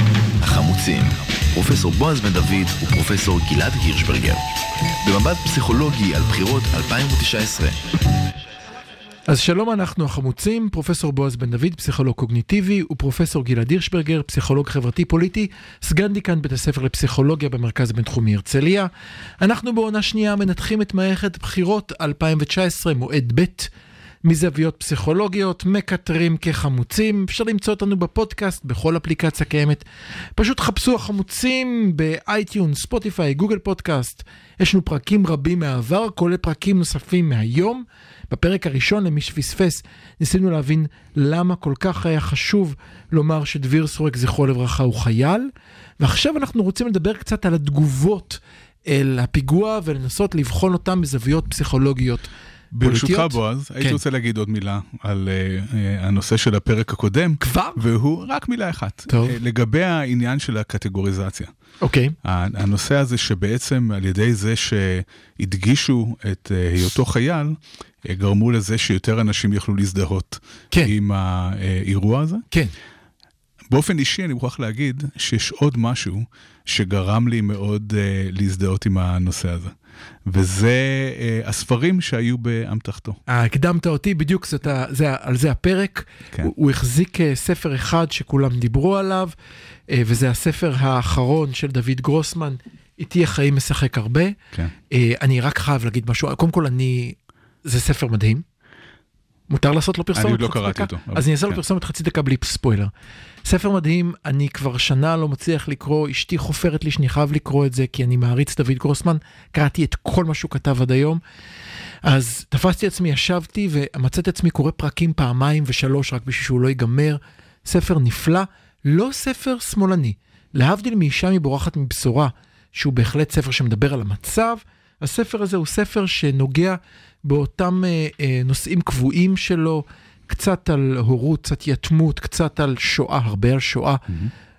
החמוצים, פרופסור בועז בן דוד ופרופסור גלעד הירשברגר. במבט פסיכולוגי על בחירות 2019. אז שלום אנחנו החמוצים, פרופסור בועז בן דוד, פסיכולוג קוגניטיבי, ופרופסור גלעד הירשברגר, פסיכולוג חברתי פוליטי, סגן דיקן בית הספר לפסיכולוגיה במרכז הבינתחומי הרצליה. אנחנו בעונה שנייה מנתחים את מערכת בחירות 2019, מועד ב', מזוויות פסיכולוגיות, מקטרים כחמוצים, אפשר למצוא אותנו בפודקאסט, בכל אפליקציה קיימת. פשוט חפשו החמוצים באייטיון, ספוטיפיי, גוגל פודקאסט. יש לנו פרקים רבים מהעבר, כולל פרקים נוספים מהיום. בפרק הראשון, למי שפספס, ניסינו להבין למה כל כך היה חשוב לומר שדביר סורק, זכרו לברכה, הוא חייל. ועכשיו אנחנו רוצים לדבר קצת על התגובות אל הפיגוע ולנסות לבחון אותם בזוויות פסיכולוגיות. ברשותך. בועז, כן. הייתי רוצה להגיד עוד מילה על uh, uh, הנושא של הפרק הקודם. כבר? והוא רק מילה אחת. טוב. Uh, לגבי העניין של הקטגוריזציה. אוקיי, ה- הנושא הזה שבעצם על ידי זה שהדגישו את uh, היותו חייל, גרמו לזה שיותר אנשים יכלו להזדהות כן. עם האירוע הזה. כן. באופן אישי אני מוכרח להגיד שיש עוד משהו שגרם לי מאוד uh, להזדהות עם הנושא הזה. וזה uh, הספרים שהיו באמתחתו. אה, הקדמת אותי, בדיוק זאת, ה- זה, על זה הפרק. כן. הוא, הוא החזיק אה, ספר אחד שכולם דיברו עליו, אה, וזה הספר האחרון של דוד גרוסמן, איתי החיים משחק הרבה. כן. אה, אני רק חייב להגיד משהו, קודם כל אני, זה ספר מדהים. מותר לעשות לו פרסומת? אני עוד לא קראתי דקה? אותו, אז אני אעשה לו כן. פרסומת חצי דקה בלי ספוילר. ספר מדהים, אני כבר שנה לא מצליח לקרוא, אשתי חופרת לי שאני חייב לקרוא את זה, כי אני מעריץ דוד גרוסמן, קראתי את כל מה שהוא כתב עד היום. אז תפסתי עצמי, ישבתי ומצאתי עצמי קורא פרקים פעמיים ושלוש רק בשביל שהוא לא ייגמר. ספר נפלא, לא ספר שמאלני. להבדיל מאישה מבורחת מבשורה, שהוא בהחלט ספר שמדבר על המצב, הספר הזה הוא ספר שנוגע באותם אה, אה, נושאים קבועים שלו, קצת על הורות, קצת יתמות, קצת על שואה, הרבה על שואה.